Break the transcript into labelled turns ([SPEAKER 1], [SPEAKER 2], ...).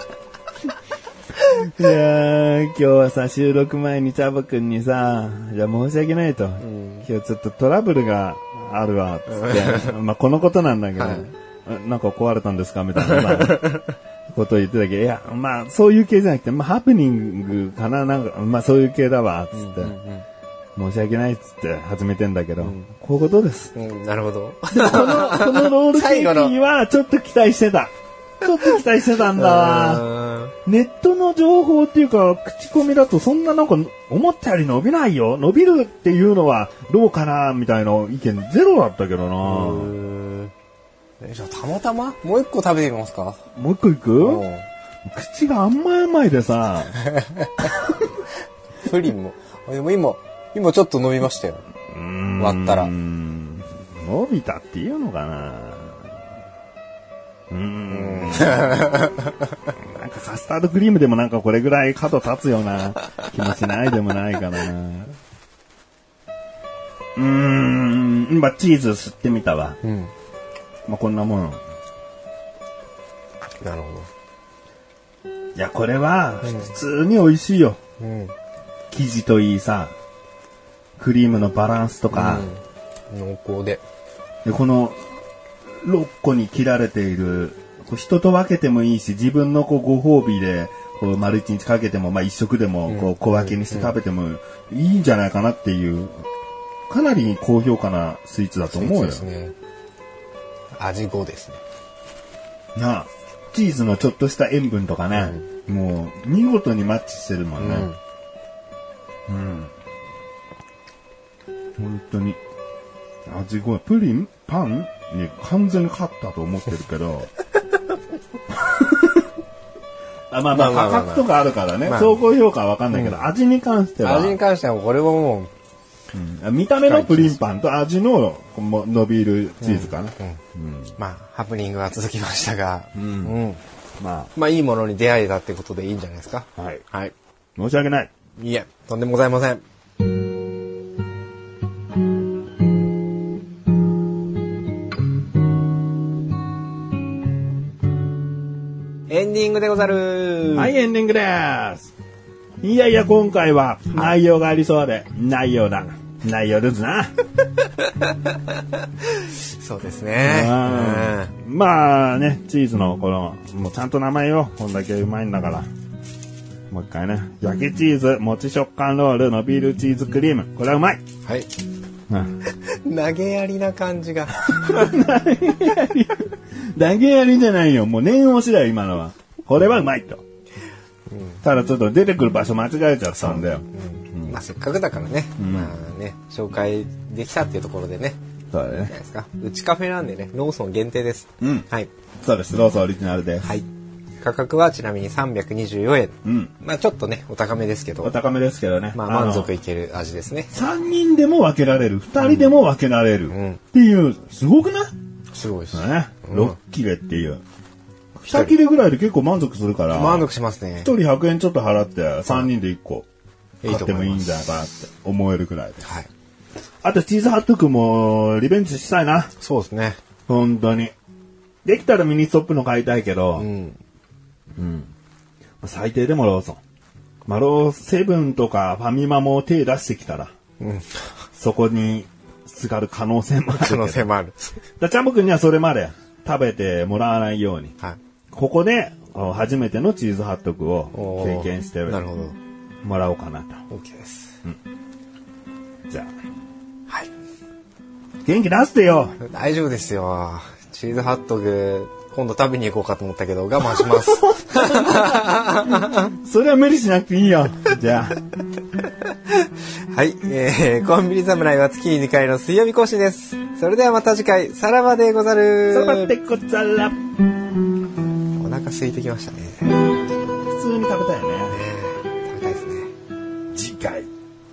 [SPEAKER 1] いやー、今日はさ、収録前にチャボくんにさ、じゃあ申し訳ないと。今日ちょっとトラブルがあるわ、つ って。まあ、このことなんだけど、
[SPEAKER 2] はい
[SPEAKER 1] あなんか壊れたんですかみたいなさことを言ってたけど、いや、まあ、そういう系じゃなくて、まあ、ハプニングかな、なんか、まあ、そういう系だわ、つって。申し訳ないっつって始めてんだけど、こういうこと です。
[SPEAKER 2] うん、なるほど。
[SPEAKER 1] この、このロールケ
[SPEAKER 2] 最後
[SPEAKER 1] ー
[SPEAKER 2] の
[SPEAKER 1] キはちょっと期待してた。ちょっと期待してたんだわ。
[SPEAKER 2] うん
[SPEAKER 1] ネットの情報っていうか、口コミだとそんななんか、思ったより伸びないよ。伸びるっていうのはどうかな、みたいな意見ゼロだったけどな。も
[SPEAKER 2] えじゃあ、たまたまもう一個食べてみますか
[SPEAKER 1] う一個いく
[SPEAKER 2] うん
[SPEAKER 1] 口が甘い甘いでさ、
[SPEAKER 2] プリンも。あでも今、今ちょっと飲みましたよ。割ったら
[SPEAKER 1] うー。ん伸びたっていうのかな。うーん。なんかカスタードクリームでもなんかこれぐらい角立つような気もしないでもないかな。うーん、今チーズ吸ってみたわ。
[SPEAKER 2] うん。
[SPEAKER 1] まあ、こんなもの。
[SPEAKER 2] なるほ
[SPEAKER 1] いや、これは普通に美味しいよ。
[SPEAKER 2] ど。うん。
[SPEAKER 1] 生地といいさ、クリームのバランスとか、
[SPEAKER 2] 濃厚で。
[SPEAKER 1] で、この、6個に切られている、こう人と分けてもいいし、自分のこうご褒美で、こう丸一日かけても、まあ一食でもこう小分けにして食べてもいいんじゃないかなっていう、かなり高評価なスイーツだと思うよ
[SPEAKER 2] で。すね。味5ですね。
[SPEAKER 1] なあ、チーズのちょっとした塩分とかね、もう見事にマッチしてるもんね。うん。本当に。味ごい。プリンパンに完全に勝ったと思ってるけ ど。あまあまあ、
[SPEAKER 2] まあまあまあ
[SPEAKER 1] 価格とかあるからね。
[SPEAKER 2] まあ
[SPEAKER 1] 総合評価はわかんないけど、味に関しては。
[SPEAKER 2] 味に関しては、これはもう、
[SPEAKER 1] 見た目のプリンパンと味のこの伸びるチーズかな。
[SPEAKER 2] まあ、ハプニングは続きましたが、うん
[SPEAKER 1] ま
[SPEAKER 2] まあ、いいものに出会えたってことでいいんじゃないですか。
[SPEAKER 1] あ、はい。
[SPEAKER 2] はい。
[SPEAKER 1] 申し訳ない。
[SPEAKER 2] いいえ、とんでもございません。エンディングでござる。
[SPEAKER 1] はい、エンディングです。いやいや、今回は内容がありそうで、内容だ。内容ですな。
[SPEAKER 2] そうですね。うん
[SPEAKER 1] うんまあね、チーズのこの、もうちゃんと名前よ。こんだけうまいんだから。もう一回ね。焼きチーズ、もち食感ロール、伸びるチーズクリーム。これはうまい。
[SPEAKER 2] はい。
[SPEAKER 1] うん。
[SPEAKER 2] 投げやりな感じが。
[SPEAKER 1] 投げやりじゃないよ。もう念押しだよ、今のは。これはうまいと。ただちょっと出てくる場所間違えちゃったんだよ。
[SPEAKER 2] まあ、せっかくだからね、まあね、紹介できたっていうところでね、
[SPEAKER 1] そうだ
[SPEAKER 2] じゃない
[SPEAKER 1] ね。
[SPEAKER 2] ですか。うちカフェなんでね、ローソン限定です。
[SPEAKER 1] うん
[SPEAKER 2] はい。
[SPEAKER 1] そうです。ローソンオリジナルです。
[SPEAKER 2] はい。価格はちなみに324円。
[SPEAKER 1] うん
[SPEAKER 2] まあちょっとね、お高めですけ
[SPEAKER 1] お
[SPEAKER 2] ど、
[SPEAKER 1] 高めですけどね。
[SPEAKER 2] まあ
[SPEAKER 1] の
[SPEAKER 2] 満足いける味ですね。
[SPEAKER 1] 三人でも分けられる。二人でも分けられる。
[SPEAKER 2] ん
[SPEAKER 1] っていう、すごくない
[SPEAKER 2] すごいです
[SPEAKER 1] ね。
[SPEAKER 2] うん
[SPEAKER 1] 6切れっていう。2切れぐらいで結構満足するから。
[SPEAKER 2] 満足しますね
[SPEAKER 1] 1。人100円ちょっと払って、3人で1個。
[SPEAKER 2] いい
[SPEAKER 1] 買っ
[SPEAKER 2] と
[SPEAKER 1] ても
[SPEAKER 2] 思
[SPEAKER 1] い
[SPEAKER 2] い
[SPEAKER 1] いん
[SPEAKER 2] ま
[SPEAKER 1] じ
[SPEAKER 2] す
[SPEAKER 1] ゃないかなって思えるくらいです。
[SPEAKER 2] はい。
[SPEAKER 1] あと、チーズハット君も、リベンジしたいな。
[SPEAKER 2] そうですね。
[SPEAKER 1] 本当に。できたらミニストップの買いたいけど、
[SPEAKER 2] うん。
[SPEAKER 1] 最低でもローソン。まあ、ローセブンとかファミマも手出してきたら、
[SPEAKER 2] うん。
[SPEAKER 1] そこにすがる可能性も あるけ
[SPEAKER 2] 可
[SPEAKER 1] ど。
[SPEAKER 2] 能性もある。
[SPEAKER 1] だチャンボ君にはそれまで食べてもらわないように、
[SPEAKER 2] はい。
[SPEAKER 1] ここであ初めてのチーズハットクを
[SPEAKER 2] おー
[SPEAKER 1] 経験して
[SPEAKER 2] なるほど。
[SPEAKER 1] もらおうかなと。
[SPEAKER 2] OK です。
[SPEAKER 1] じゃあ、
[SPEAKER 2] はい。
[SPEAKER 1] 元気出してよ
[SPEAKER 2] 大丈夫ですよ。チーズハットグ、今度食べに行こうかと思ったけど、我慢 します。
[SPEAKER 1] それは無理しなくていいよじ ゃあ、
[SPEAKER 2] はい、えー、コンビニ侍は月に2回の水曜日更新です。それではまた次回、さらばでござる。
[SPEAKER 1] そばってこざら、普
[SPEAKER 2] お腹空いてきましたね。
[SPEAKER 1] 通に食べたいよね。
[SPEAKER 2] 食べたいですね。
[SPEAKER 1] 次回、